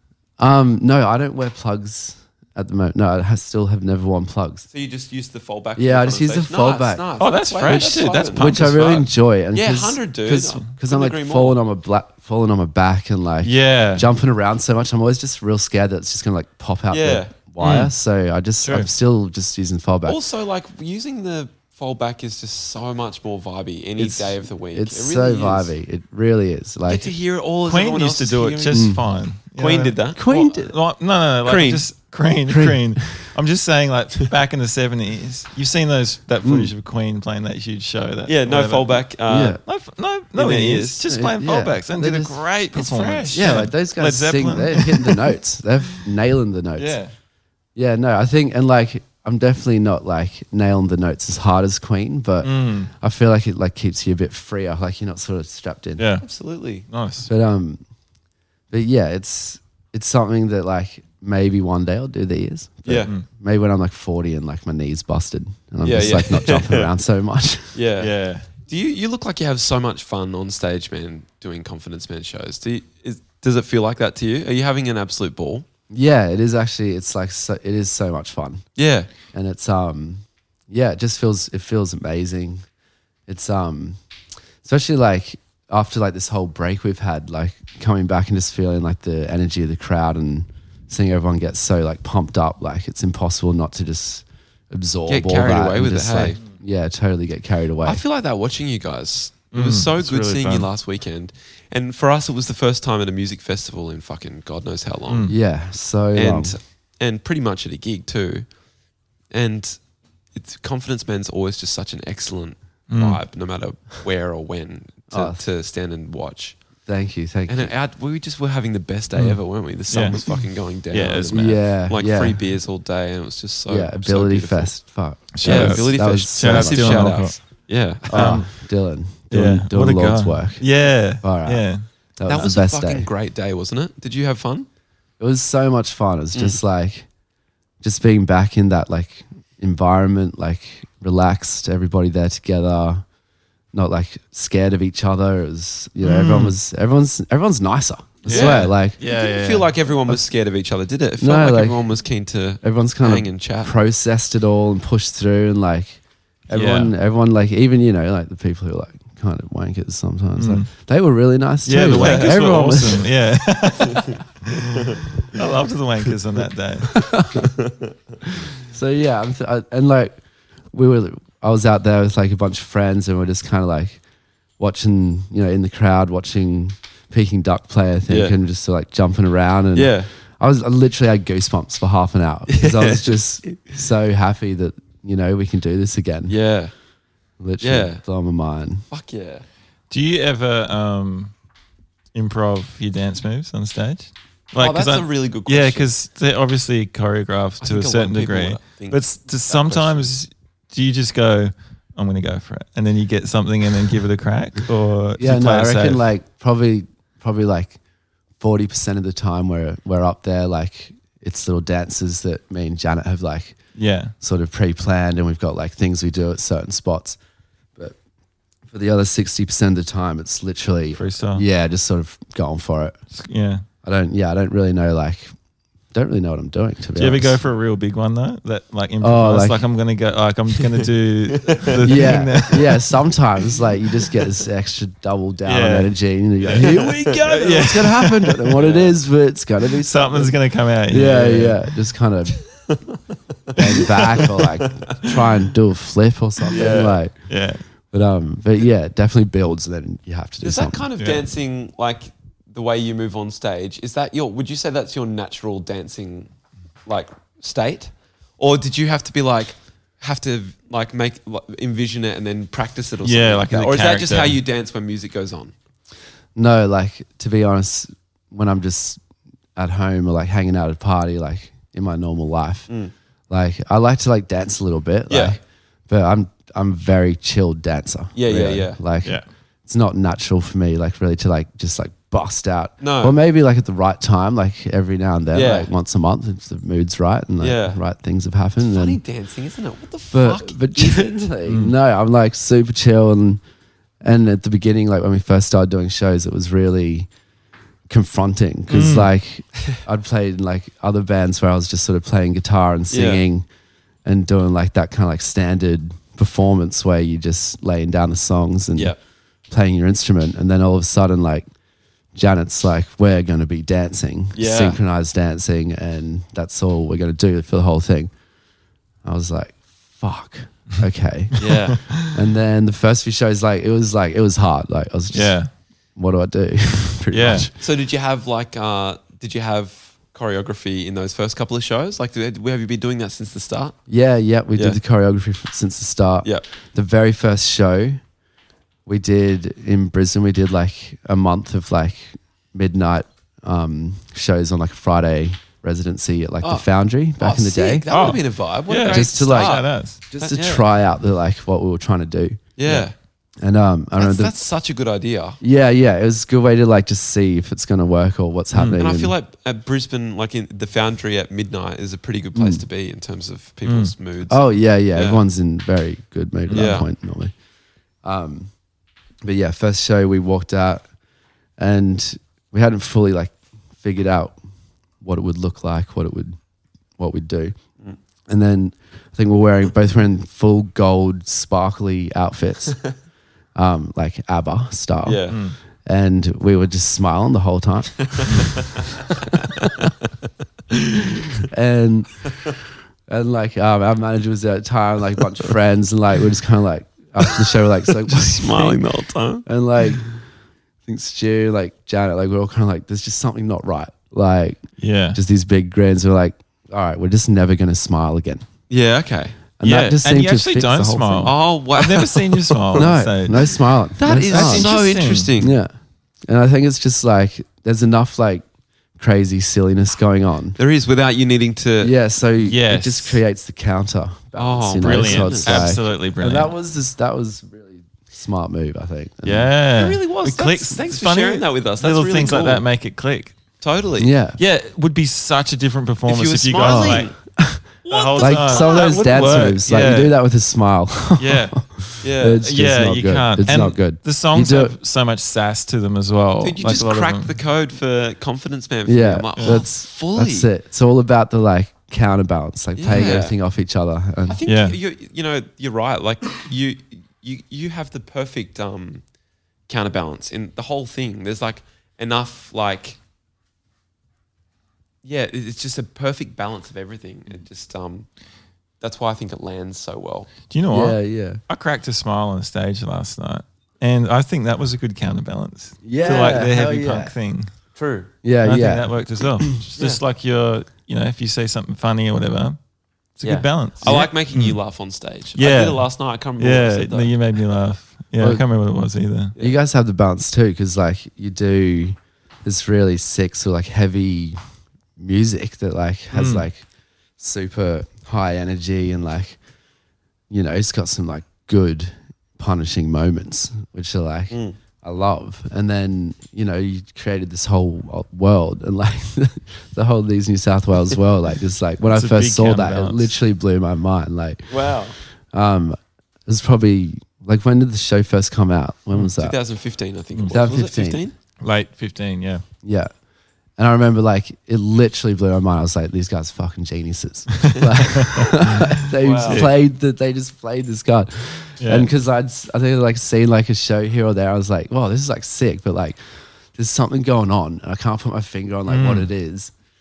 um no, I don't wear plugs at the moment. No, I ha- still have never worn plugs. So you just use the foldback? Yeah, for I just front use stage? the No, it's foldback. nice. Oh, that's way- fresh, dude. fine. That's punk. which I as really fuck. enjoy. And Yeah, cause, 100, dude. I Because couldn't I'm like agree more. falling on my black, falling on my back and like Yeah. jumping around so much. I'm always just real scared that it's just gonna like pop out Yeah. the wire. Mm. So I just True. I'm still just using fallback. Also, like using the foldback is just so much more vibey any It's- day of the week. It's it really so is. vibey. It really is. You Like Get to hear it all. as Queen everyone used to else do it is just hearing fine. it. Queen did that. Queen Well, did. like- no, no, no. Like Cream. Just Queen, Queen. I'm just saying, like back in the '70s, you've seen those that Mm. footage of Queen playing that huge show. That Yeah, no whatever. foldback. Uh, Yeah. No, f- no, no In their ears. ears. Just Yeah, playing yeah. fullbacks and They did just- a great performance. yeah, like those guys Led sing. Zeppelin. They're hitting the notes. They're nailing the notes. Yeah. Yeah, no, I think and like I'm definitely not like nailing the notes as hard as Queen, but Mm. I feel like it like keeps you a bit freer. Like you're not sort of strapped in. Yeah. Absolutely. Nice. But um, but yeah, it's it's something that like maybe one day I'll do the ears. But Yeah. Mm. Maybe when I'm like 40 and like my knees busted and I'm Yeah, just yeah. like not jumping around so much. Yeah. Yeah. Do you? You look like you have so much fun on stage, man. Doing confidence man shows. Do you, is, does it feel like that to you? Are you having an absolute ball? yeah, it is actually. It's like so, it is so much fun, Yeah. and it's um, yeah, it just feels it feels amazing. It's um, especially like after like this whole break we've had, like coming back and just feeling like the energy of the crowd and seeing everyone get so like pumped up, like it's impossible not to just absorb Get all carried that away and with it, just, hey? Like, yeah, totally get carried away. I feel like that watching you guys. It was so good Mm, really seeing you fun. last weekend. And for us, it was the first time at a music festival in fucking God knows how long. Mm, yeah, so long. and and pretty much at a gig too. And it's confidence men's always just such an excellent Mm. vibe, no matter where or when to, Ah. Oh. to stand and watch. thank you, thank And you. it, out, we just were having the best day ever, weren't we? The sun Mm. Yeah. was fucking going down. Yeah, it was and mad. Yeah, like yeah. free beers all day, and it was just so yeah, so Ability beautiful. Fest. Fuck. Yeah, Shout outs. ability That was fest. so massive much fun. shout outs. Yeah, Oh, Dylan, doing, yeah, what doing a Lord's guy. work. Yeah. All right. Yeah. That, that was was the a best fucking day. great day, wasn't it? Did you have fun? it was so much fun. It was Mm. just like, just being back in that like environment, like relaxed, everybody there together, not like scared of each other. It was, you know, Mm. everyone was, everyone's, everyone's nicer. I swear, like it didn't feel like everyone was scared of each other, did it? It felt No, like, like, everyone was keen to everyone's kind hang of and chat. processed it all and pushed through and like everyone, everyone like even you know like the people who are like kind of wankers sometimes, like they were really nice too. Mm. Yeah, the like, wankers were everyone was- awesome. Yeah. I loved the wankers on that day. So yeah, I'm th- I, and like we were, I was out there with like a bunch of friends, and we're just kind of like watching, you know, in the crowd watching Peking Duck play, I think, Yeah. and just like jumping around. And Yeah. I was I literally had goosebumps for half an hour because I was just so happy that you know we can do this again. Yeah, literally Yeah. blow my mind. fuck yeah. Do you ever um, improv your dance moves on stage? Like, oh, that's 'cause a I- really good question. Yeah, because they're obviously choreographed I think to a a lot of certain people degree. would think But s- to sometimes do you just go, I'm going to go for it, and then you get something and then give it a crack, or do Yeah, you no, play I it reckon safe? like probably probably like forty percent of the time we're we're up there like it's little dances that me and Janet have like yeah, sort of pre-planned and we've got like things we do at certain spots but for the other 60% of the time it's literally freestyle. yeah just sort of going for it yeah. i don't yeah i don't really know like don't really know what i'm doing to be Do you ever honest. go for a real big one though? That like improvised, Oh, like- like, I'm gonna go, like I'm gonna do the thing yeah that yeah sometimes like you just get this extra double down on Yeah. energy and you go here we go yeah. it's gonna happen don't know what it is but it's gonna be something something's gonna come out. yeah yeah just kind of bend back or like try and do a flip or something like yeah. But um, but yeah, it definitely builds, and then you have to do Is that something. kind of Yeah. dancing like the way you move on stage? Is that your? Would you say that's your natural dancing, like state, or did you have to be like have to like make like, envision it and then practice it or something? Yeah, like that? in a or is that just how character. you dance when music goes on? no, like to be honest, when I'm just at home or like hanging out at a party, like in my normal life, like I like to like dance a little bit, Mm. Yeah. like, but I'm I'm a very chilled dancer. Yeah, yeah, yeah. Like, Yeah. it's not natural for me, like really to like just like bust out. No. or maybe like at the right time, like every now and then, Yeah. like once a month, if the mood's right and like Yeah. right things have happened. then- Funny dancing, isn't it? What the Um, but fuck? but generally, Mm. no, I'm like super chill and and at the beginning, like when we first started doing shows, it was really confronting Mm. because like I'd played in like other bands where I was just sort of playing guitar and Yeah. singing and doing like that kind of like standard performance where you just laying down the songs and Yeah. playing your instrument, and then all of a sudden, like Janet's like, we're going to be dancing, Yeah. synchronized dancing, and that's all we're going to do for the whole thing. I was like, fuck, okay. yeah, and then the first few shows, like, it was like, it was hard. Like, I was just, Yeah. what do I do? Pretty Yeah. much. So did you have like uh did you have choreography in those first couple of shows? Like did, have you been doing that since the start? Yeah, yeah. We Yeah. did the choreography f- since the start. Yeah. The very first show we did in Brisbane, we did like a month of like midnight um, shows on like a Friday residency at like Oh. the Foundry back Oh, in the day. sick. That would have been a vibe. What a Yeah. great Just to, like- start. Shout outs. just to That- yeah. try out the like what we were trying to do. yeah. And um, I That's, remember, that's such a good idea. yeah, yeah, it was a good way to like just see if it's gonna work or what's happening. Mm. And I feel like at Brisbane, like in the Foundry at midnight, is a pretty good place to be in terms of people's Mm. moods. Mm. oh yeah, yeah, Yeah. everyone's in very good mood at Yeah. that point normally. Um, but yeah, first show we walked out, and we hadn't fully like figured out what it would look like, what it would, what we'd do. And then I think we're wearing both wearing full gold sparkly outfits. um, like ABBA style. Yeah. And we were just smiling the whole time. and and like um, our manager was there at the time, like a bunch of friends, and like we are just kind of like after the show, we're like, so, like Mm. Just smiling the whole time. and like I think Stu, like Janet, like we're all kind of like, there's just something not right. Like Yeah. just these big grins. We're like, all right, we're just never gonna smile again. Yeah, okay. And that just and seemed you to actually fix the don't whole smile. thing. Oh, wow. I've never seen you smile. on No, stage. no smiling. That no is smiling. so interesting. interesting. yeah. And I think it's just like there's enough like crazy silliness going on. There is without you needing to. Yeah, so Yes. it just creates the counter. Oh, you know, Brilliant. so it's like- Absolutely And brilliant. that was this. That was really smart move, I think. And yeah. It really was. It That's- clicks. thanks for Funny sharing that with us. That's little really things cool. like that make it click. Totally. Yeah. Yeah, it would be such a different performance if you, were guys smiling. like the whole Like time. some of That those wouldn't dance work. moves, like yeah. you do that with a smile. Yeah, yeah, It's just yeah. not you good. can't. It's and not good. The songs You do have so much sass to them as well. Dude, you Like, just a lot of cracked the them. code for confidence, man. For yeah, me. I'm like, oh, that's fully. that's it. It's all about the like counterbalance, like paying Yeah. everything off each other. And I think Yeah. you, you you know you're right. Like you you you have the perfect um, counterbalance in the whole thing. There's like enough like yeah, it- it's just a perfect balance of everything. It just um that's why I think it lands so well. Do you know what? yeah, yeah, I cracked a smile on stage last night, and I think that was a good counterbalance. to Yeah, like the hell heavy yeah. punk thing. True. yeah, And I yeah. think that worked as well. Just like your, you know, if you say something funny or whatever, it's a Yeah. good balance. I like making you laugh on stage. I Mm. Yeah. did it last night. I can't remember. what I Yeah, said, no, though. you made me laugh. Yeah, I Well- can't remember what it was either. You guys have the balance too, because like you do this really sick sort of like heavy music that like Hmm. has like super high energy and like you know it's got some like good punishing moments, which are like Hmm. I love. And then you know you created this whole wo- world and like the whole these New South Wales world, like just like when It's I a big first saw that, it counterbalance. literally blew my mind. Like Wow. um, it was probably like when did the show first come out? Mm, When was that? 2015, I think. It was. Was it 2015. 15? Late 15, yeah. Yeah. And I remember like it literally blew my mind. I was like, these guys are fucking geniuses. like, they Wow. played that they just played this card. Yeah. And because I'd s- I think I'd, like seen like a show here or there, I was like, wow, this is like sick, but like there's something going on and I can't put my finger on like what Mm. it is.